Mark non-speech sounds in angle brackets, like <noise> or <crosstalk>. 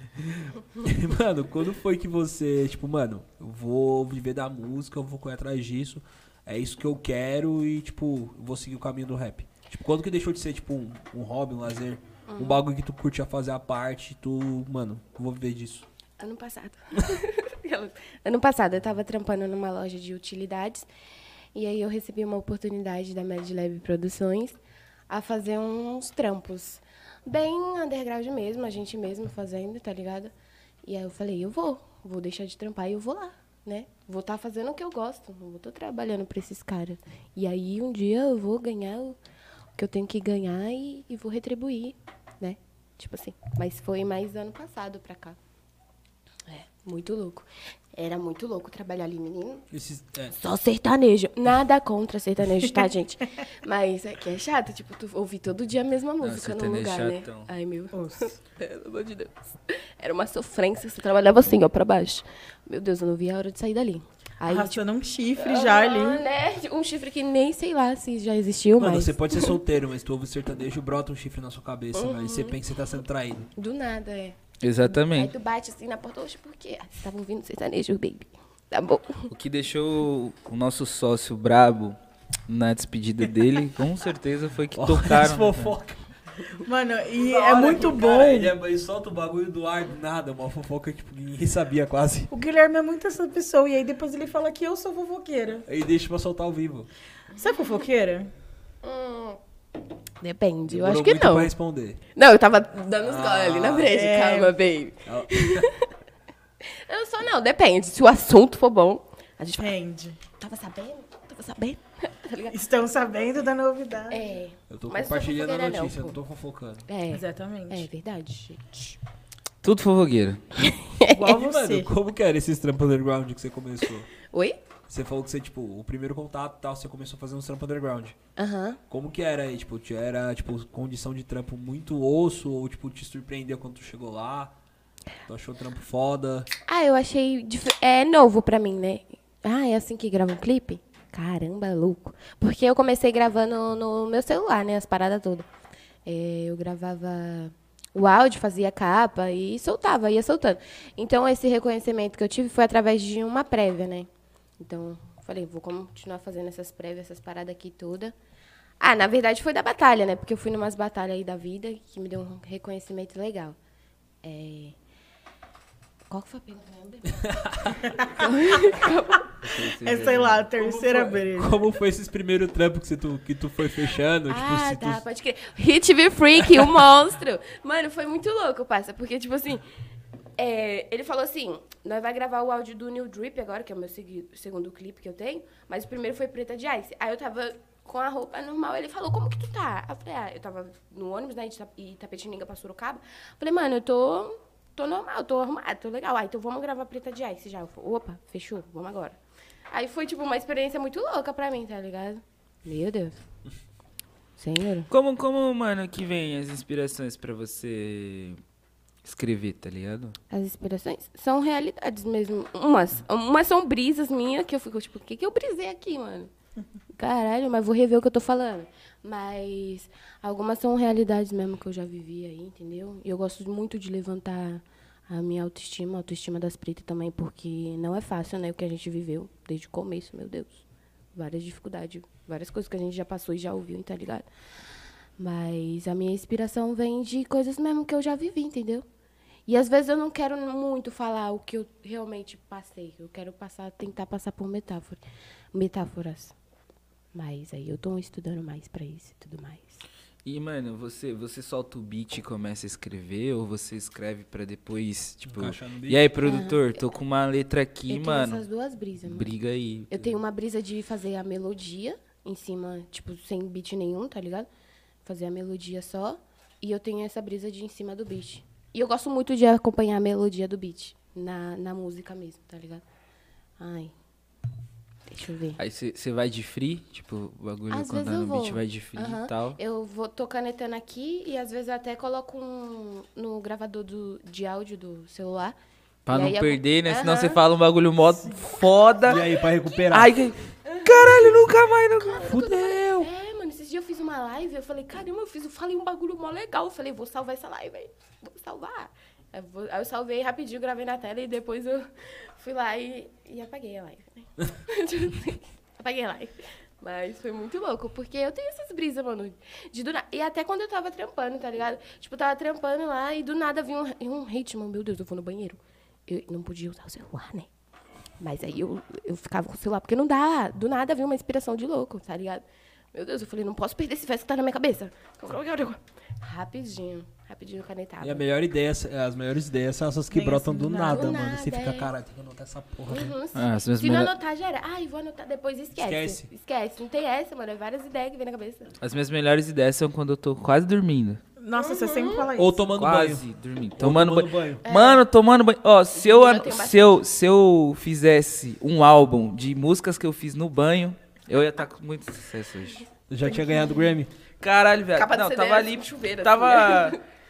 <laughs> mano, quando foi que você, tipo, mano, eu vou viver da música, eu vou correr atrás disso, é isso que eu quero e, tipo, eu vou seguir o caminho do rap? Tipo, quando que deixou de ser, tipo, um, um hobby, um lazer, um bagulho que tu curtia fazer à parte, tu, mano, eu vou viver disso. Ano passado. <laughs> Aquelas. ano passado eu tava trampando numa loja de utilidades e aí eu recebi uma oportunidade da Mad Lab Produções a fazer uns trampos. Bem underground mesmo, a gente mesmo fazendo, tá ligado? E aí eu falei, eu vou, vou deixar de trampar e eu vou lá, né? Vou estar fazendo o que eu gosto, não vou estar trabalhando pra esses caras. E aí um dia eu vou ganhar o o que eu tenho que ganhar e, e vou retribuir, né? Tipo assim. Mas foi mais ano passado pra cá. É, muito louco. Era muito louco trabalhar ali, menino. Esses, é, Só sertanejo. Nada contra sertanejo, <laughs> tá, gente? Mas é que é chato, tipo, tu ouvir todo dia a mesma música num sertanejo lugar, é né? chatão. Ai, meu. Nossa. Pelo amor de Deus. Era uma sofrência, você trabalhava assim, ó, pra baixo. Meu Deus, eu não via a hora de sair dali. Aí, tipo, Arrastando um chifre já ah, ali. né? Um chifre que nem sei lá se já existiu, Mano, mas. você pode ser solteiro, mas tu ouve sertanejo, brota um chifre na sua cabeça, mas você pensa que você tá sendo traído. Do nada, é. Aí Exatamente. tu bate assim na porta, oxe, por quê? Ah, você tava ouvindo sertanejo, baby. Tá bom. O que deixou o nosso sócio brabo na despedida <laughs> dele, com certeza, foi que <laughs> tocaram. né, Fofoca. Mano, e Da é hora muito que o bom. cara, Ele, é, ele solta o bagulho do ar do nada, uma fofoca que tipo, ninguém sabia quase. O Guilherme é muito essa pessoa. E aí depois ele fala que eu sou fofoqueira. Aí deixa pra soltar ao vivo. Você é fofoqueira? Depende, eu Demorou acho que muito não. Pra responder. Não, eu tava dando os goles ali na breja, é. calma, baby. Ela- <laughs> Eu sou não, depende. Se o assunto for bom, a gente fala, Entende. tava sabendo? Tava sabendo? tá ligado? Estão sabendo da novidade. É. Eu tô Mas compartilhando eu sou a fofoqueira notícia, não, não tô fofocando. <laughs> É. É Exatamente. verdade, gente. Tudo fofogueira. É. Igual E, você. É, mano, como que era esses trampos underground que você começou? Oi? Você falou que você, tipo, o primeiro contato e tal, você começou a fazer uns trampos underground. Aham. Como que era aí? Tipo, te- era, tipo, condição de trampo muito osso ou, tipo, te surpreendeu quando tu chegou lá? Tu achou o trampo foda? Ah, eu achei. dif- É novo pra mim, né? Ah, é assim que grava um clipe? Caramba, louco. Porque eu comecei gravando no meu celular, né? As paradas todas. É, eu gravava o áudio, fazia capa e soltava, ia soltando. Então, esse reconhecimento que eu tive foi através de uma prévia, né? Então, falei, vou continuar fazendo essas prévias, essas paradas aqui toda. Ah, na verdade foi da batalha, né? Porque eu fui numas batalhas aí da vida que me deu um reconhecimento legal. É, qual que foi a pergunta? mesmo? É, sei lá, a terceira né? foi- vez. Como foi esses primeiros trampos que, você tu, que tu foi fechando? tipo, Ah, se tu- tá, pode crer. Hit TV Freak, o monstro. Mano, foi muito louco, parça. Porque, tipo assim, é, ele falou assim: nós vai gravar o áudio do New Drip agora, que é o meu segui- segundo clipe que eu tenho. Mas o primeiro foi Preta de Ice. Aí eu tava com a roupa normal. Ele falou: como que tu tá? Eu falei: ah, eu tava no ônibus, né, de Ita- Itapetininga pra Sorocaba. Eu falei, mano, eu tô, tô normal, tô arrumada, tô legal. Ah, então vamos gravar Preta de Ice já. Eu falei, opa, fechou, vamos agora. Aí foi, tipo, uma experiência muito louca pra mim, tá ligado? Meu Deus. Senhor. Como, como, mano, que vem as inspirações pra você escrever, tá ligado? As inspirações? São realidades mesmo. Umas, umas são brisas minhas que eu fico, tipo, o que, que eu brisei aqui, mano? Caralho, mas vou rever o que eu tô falando. Mas algumas são realidades mesmo que eu já vivi aí, entendeu? E eu gosto muito de levantar a minha autoestima, a autoestima das pretas também, porque não é fácil, né? O que a gente viveu desde o começo, meu Deus. Várias dificuldades, várias coisas que a gente já passou e já ouviu, tá ligado? Mas a minha inspiração vem de coisas mesmo que eu já vivi, entendeu? E às vezes eu não quero muito falar o que eu realmente passei. Eu quero passar, tentar passar por metáfora, metáforas. Mas aí eu tô estudando mais pra isso e tudo mais. E, mano, você, você solta o beat e começa a escrever, ou você escreve pra depois, tipo. Encaixar no beat? E aí, produtor, tô com uma letra aqui, eu tenho mano. essas duas brisas, mano. Briga aí. Eu tenho uma brisa de fazer a melodia em cima, tipo, sem beat nenhum, tá ligado? Fazer a melodia só. E eu tenho essa brisa de em cima do beat. E eu gosto muito de acompanhar a melodia do beat na, na música mesmo, tá ligado? Ai. Deixa eu ver. Aí você vai de free, tipo, o bagulho Às quando vezes tá no eu beat vou. vai de free Aham. e tal. Eu vou, tô canetando aqui e às vezes eu até coloco um- no gravador do, de áudio do celular. Pra E não aí eu- perder, né? Senão Aham. você fala um bagulho mó foda. E aí, pra recuperar? Ai, que- caralho, nunca mais. Nunca... Eu Fudeu. falei, É, mano, esses dias eu fiz uma live, eu falei, caramba, eu fiz, eu falei um bagulho mó legal. Eu falei, vou salvar essa live aí. Vou salvar. Aí eu vou- aí eu salvei rapidinho, gravei na tela e depois eu fui lá e, e apaguei a live. né? Tipo assim, apaguei a live. Mas foi muito louco, porque eu tenho essas brisas, mano. De do na- E até quando eu tava trampando, tá ligado? Tipo, eu tava trampando lá e do nada vi um, um ritmo. Meu Deus, eu vou no banheiro. Eu não podia usar o celular, né? Mas aí eu, eu ficava com o celular, porque não dá. Do nada veio uma inspiração de louco, tá ligado? Meu Deus, eu falei, não posso perder esse verso que tá na minha cabeça. Rapidinho, rapidinho canetava. E a melhor ideia, as melhores ideias são essas que Vem brotam assim do do nada, nada. mano. Do Você nada, fica, é. caralho, tem que anotar essa porra. né?" Uhum, se- Ah, as minhas se não melhor- anotar, já era. Ai, vou anotar depois, esquece. Esquece. Esquece. Não tem essa, mano. É várias ideias que vem na cabeça. As minhas melhores ideias são quando eu tô quase dormindo. Nossa, você sempre fala isso. Ou tomando Quase banho. dormindo. Ou Tomando, tomando banho. banho. Mano, tomando banho. Ó, se eu, É. Eu an- tenho se, eu, se eu fizesse um álbum de músicas que eu fiz no banho, eu ia estar com muito sucesso hoje. Já tinha ganhado o Grammy. Caralho, velho. Capa do Não, CD, tava ali. um chuveiro, assim, né? Uhum. Tava. <laughs>